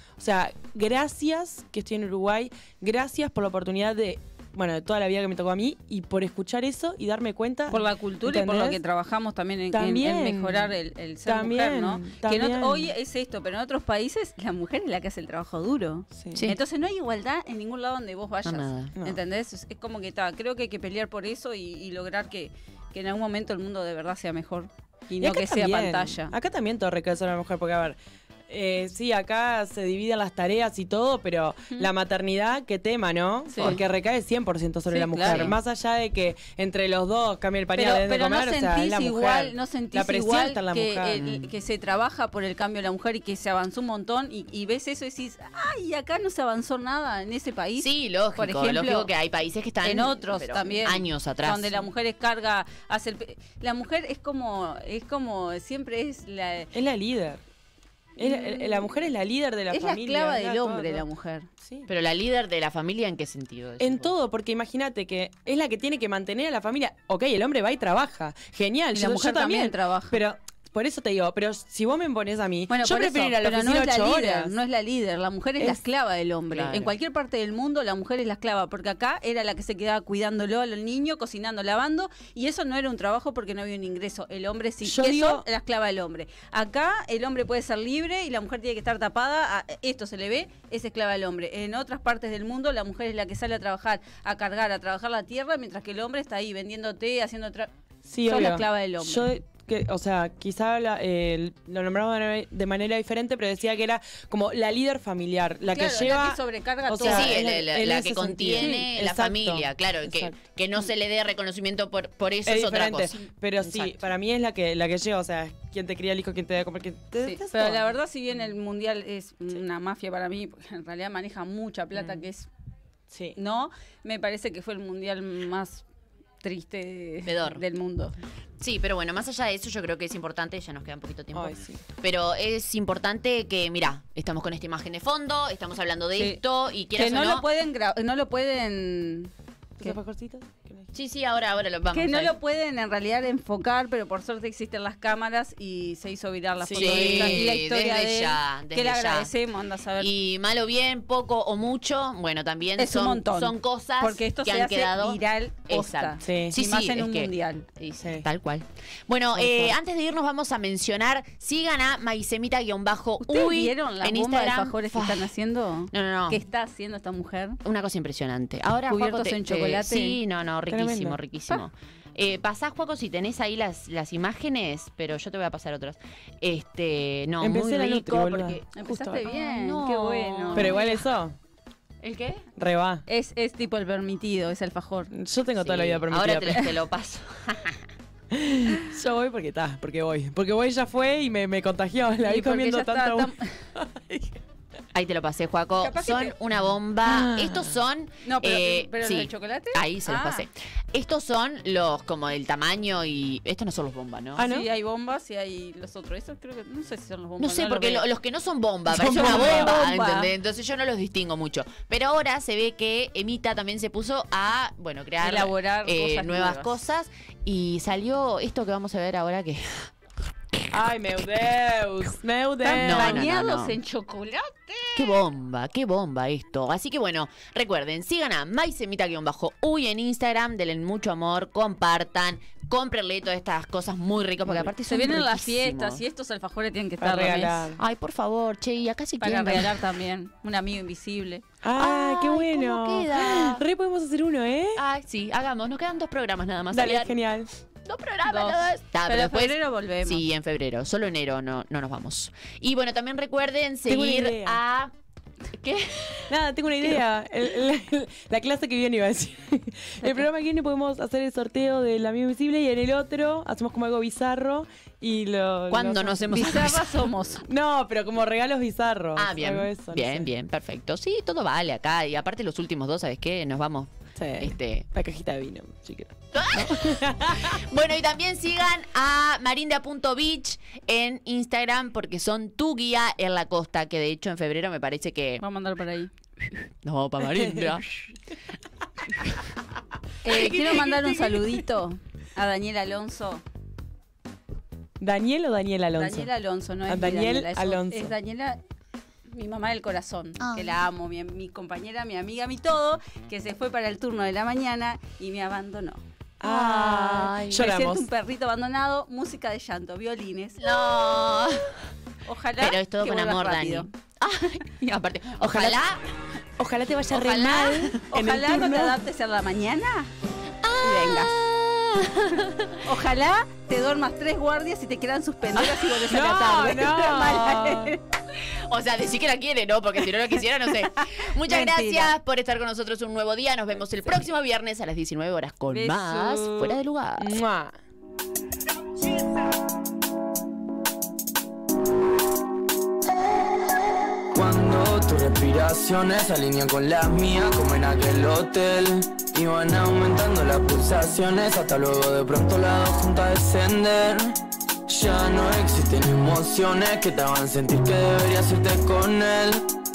o sea, gracias que estoy en Uruguay, gracias por la oportunidad de, bueno, de toda la vida que me tocó a mí y por escuchar eso y darme cuenta. Por la cultura y por lo ¿Entendés? que trabajamos también en, en- También. en mejorar el, el ser mujer, También, ¿no? Que también. no- hoy es esto, pero en otros países la mujer es la que hace el trabajo duro. Sí. Sí. Entonces no hay igualdad en ningún lado donde vos vayas. No, nada. No. ¿Entendés? Es, es como que está. Creo que hay que pelear por eso y, y lograr que, que en algún momento el mundo de verdad sea mejor y, Y no acá que sea también, pantalla. Acá también todo recae sobre la mujer, porque a ver, eh, sí, acá se dividen las tareas y todo, pero la maternidad, qué tema, ¿no? Sí. Porque recae 100% sobre Sí, la mujer. claro. Más allá de que entre los dos cambie el pañal Pero, de pero comer, no o sentís sea, es la mujer. igual, no sentís La presión igual está en la que, mujer. mm. el- que se trabaja por el cambio de la mujer y que se avanzó un montón y, y ves eso y decís, ay, acá no se avanzó nada en ese país. Sí, lógico. Por ejemplo, lógico que hay países que están en otros pero, también años atrás. donde la mujer es carga hace el pe- la mujer es como es como siempre es la Es la líder. Es la- la, la mujer es la líder de la Mm. es familia. la esclava es del hombre todo, la todo. mujer Sí. Pero la líder de la familia, ¿en qué sentido? decís En vos? todo, porque imagínate que es la que tiene que mantener a la familia. Ok, el hombre va y trabaja. Genial, y yo, la yo mujer también, también. trabaja Pero por eso te digo, pero si vos me impones a mí, bueno yo por eso, prefiero ir a la pero no oficina es la ocho líder horas. no es la líder la mujer es, la Es- esclava del hombre Claro. en cualquier parte del mundo la mujer es la esclava porque acá era la que se quedaba cuidándolo a los niños cocinando lavando y eso no era un trabajo porque no había un ingreso el hombre sí Yo eso digo- es la esclava del hombre acá el hombre puede ser libre y la mujer tiene que estar tapada a- eh, esto se le ve es esclava del hombre en otras partes del mundo la mujer es la que sale a trabajar a cargar a trabajar la tierra mientras que el hombre está ahí vendiéndote haciendo tra- Sí, Sos la obvio. esclava del hombre. Yo que, o sea, quizá la- eh, lo nombramos de manera- de manera diferente, pero decía que era como la líder familiar, la Claro, que lleva... la que sobrecarga o todo. sea, sí, sí, es en la, el- la- en la ese que sentido. contiene Sí, la exacto, familia, claro, que, exacto. que no se le dé reconocimiento por, por eso es, es otra diferente, cosa. pero sí, Exacto. para mí es la que la que lleva, o sea, es quien te cría el hijo, quien te da de comer, quien te Sí, te hace pero todo. la verdad, si bien Mm. el mundial es una mafia para mí, porque en realidad maneja mucha plata, Mm. que es Sí. no, me parece que fue el mundial más triste de- Pedor. del mundo. Sí, pero bueno, más allá de eso, yo creo que es importante, ya nos queda un poquito de tiempo. Ay, sí. Pero es importante que, mira, estamos con esta imagen de fondo, estamos hablando de Sí. esto y quieras Que no, o no. lo pueden gra- no lo pueden ¿Tus alfajorcitos? ¿Qué me- Sí, sí, ahora, ahora lo vamos. que no a- lo pueden en realidad enfocar, pero por suerte existen las cámaras y se hizo viral la Sí, foto de esta y la desde historia de él, ya, desde que le ya. agradecemos, anda a saber. Y malo bien, poco o mucho, bueno, también es son, un montón. son cosas porque esto que se han hace quedado. viral posta. Exacto. Sí. Sí, y más en es un que- mundial. Y sí, Sí. Tal cual. Bueno, Tal eh, cual. antes de irnos vamos a mencionar, sigan a ¿Ustedes maicemita-uy vieron la en bomba de Instagram. alfajores que Fua. están haciendo? No, no, no. ¿Qué está haciendo esta mujer? Una cosa impresionante. Ahora, Juaco, Cubiertos te- en te- chocolate. Ah. Sí, no, no, riquísimo, Tremendo. riquísimo. Eh, pasás, Juaco, si tenés ahí las, las imágenes, pero yo te voy a pasar otras. Este, no, Empecé muy la Nutri, rico boluda. porque... Justo. Empezaste bien, no. qué bueno. Pero igual eso, ¿El qué? reba. es, es tipo el permitido, es alfajor. Yo tengo toda la Sí, vida permitida. Ahora te, te lo paso. Yo voy porque está, porque voy. Porque voy ya fue y me, me contagió. La Y vi porque comiendo ya está tanta tan- Ahí te lo pasé, Juaco. Capaz que Son te- una bomba. Ah. Estos son... No, pero, eh, pero sí. el chocolate. Ahí se los Ah. pasé. Estos son los, como el tamaño y... Estos no son los bombas, ¿no? Ah, ¿no? Sí, hay bombas y hay los otros. Esos creo que no sé si son los No bombas. sé, porque lo- los, veo. los que no son bomba, Son parece una bomba. bomba, Bomba. ¿entendés? Entonces yo no los distingo mucho. Pero ahora se ve que Emita también se puso a, bueno, crear elaborar eh, cosas nuevas cosas y salió esto que vamos a ver ahora que... Ay, meu Deus, meu Están Deus. No, no, no, bañados no. en chocolate. ¡Qué bomba! ¡Qué bomba esto! Así que bueno, recuerden, sigan a maicemita-uy en Instagram, denle mucho amor, compartan, cómprenle todas estas cosas muy ricas porque aparte Se son vienen las riquísimos. fiestas y estos alfajores tienen que Para estar regalar. Ay, por favor, che, y acá sí Para quieren... regalar también. Un amigo invisible. Ah, qué Ay, ¿cómo bueno. queda? Re podemos hacer uno, ¿eh? Ay, sí, hagamos, nos quedan dos programas nada más. Dale, Adrián. genial. Dos programas Dos. nada más. Ta, Ah, pero pero en después- febrero volvemos. Sí, en febrero. Solo enero no, no nos vamos. Y bueno, también recuerden Tengo una seguir idea. a. ¿Qué? Nada, tengo una idea. El- el- la clase que viene iba a decir. El programa que viene podemos hacer el sorteo del amigo visible y en el otro hacemos como algo bizarro y lo. ¿Cuándo lo- nos hemos Bizarra somos. No, pero como regalos bizarros. Ah, bien. algo de eso, no bien, sé. bien, perfecto. Sí, todo vale acá. Y aparte, los últimos dos, ¿sabes qué? Nos vamos. Sí. Este. La cajita de vino, si quiero. Bueno, y también sigan a marinda.beach en Instagram porque son tu guía en la costa. Que de hecho, en febrero me parece que. Vamos a andar por ahí. Nos vamos para Marinda. Eh, quiero mandar un saludito a Daniel Alonso. ¿Daniel o Daniel Alonso? Daniel Alonso, no A es mi Daniel Daniela, es, o- Alonso. es Daniela, mi mamá del corazón, Ah. que la amo, mi, mi compañera, mi amiga, mi todo, que se fue para el turno de la mañana y me abandonó. Ay, Me Ah, lloramos. siento un perrito abandonado, música de llanto, violines. No. Ojalá. Pero es todo que con vuelvas amor, rápido. Dani. Ay, y aparte, ojalá Ojalá te vaya re Ojalá- mal en el Ojalá no te turno. adaptes a la mañana Ah. y vengas. Ojalá te duermas tres guardias y te quedan suspendidas y volvés a la tarde. No, no. O sea, decir que la quiere, ¿no? Porque si no la quisiera, no sé. Muchas Mentira. gracias por estar con nosotros un nuevo día. Nos vemos el próximo viernes a las 19 horas con Beso. más Fuera de Lugar. Mua. Cuando tus respiraciones se alinean con las mías, como en aquel hotel. Y van aumentando las pulsaciones hasta luego de pronto la dos juntas descender. Ya no existen emociones que te hagan sentir que deberías irte con él.